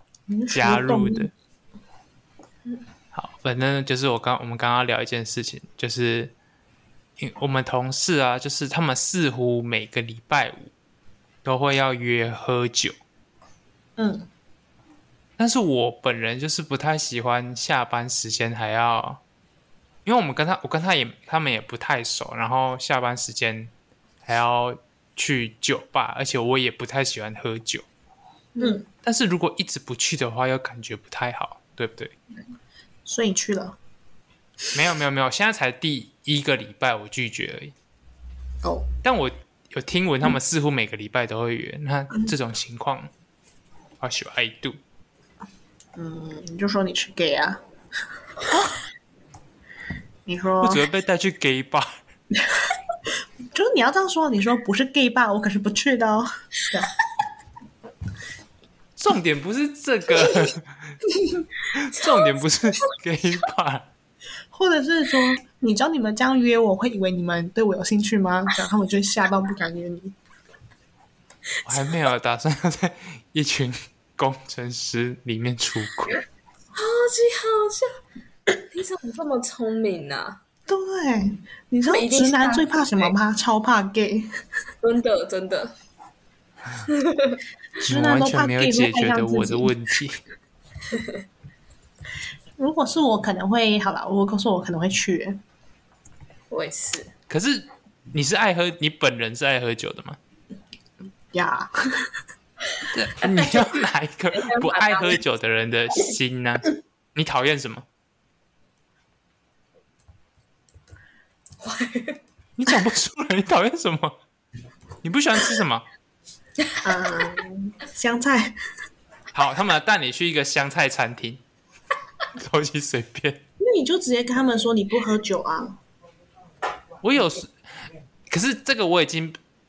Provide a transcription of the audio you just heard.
嗯加入的。好，反正就是我刚我们刚刚聊一件事情，就是因我们同事啊，就是他们似乎每个礼拜五都会要约喝酒，嗯，但是我本人就是不太喜欢下班时间还要，因为我们跟他我跟他也他们也不太熟，然后下班时间还要去酒吧，而且我也不太喜欢喝酒，嗯，但是如果一直不去的话，又感觉不太好，对不对？所以你去了没有没有没有，现在才第一个礼拜我拒绝而已。哦，但我有听闻他们似乎每个礼拜都会约，那这种情况，what should I do？嗯，你就说你是 gay 啊？ 你说我只会被带去 gay bar。就是你要这样说，你说不是 gay 吧，我可是不去的哦。对，重点不是这 个，重点不是 gay bar。或者是说，你知道你们这样约我，会以为你们对我有兴趣吗？这样他们就会吓到不敢约你。我还没有打算要在一群工程师里面出 轨。超级好笑！ 你怎么这么聪明呢、啊对，你知道他们一定直是男大最怕什么吗？超怕 gay，真的真的，你直们男完都全怕没 gay 有都解爱决上的我自的己。问题。如果是我，可能会好了。我告诉我可能会去，我也是。可是你是爱喝，你本人是爱喝酒的 吗？呀、你要哪一 个不爱喝酒的人的心呢？你讨厌 什么？你讲不出来，你讨厌什么？你不喜欢吃什么？嗯， 香菜，好，他们带你去一个香菜餐 厅，超级随便。那你就直接跟他们说你不喝酒啊。我有时，可是这个我已经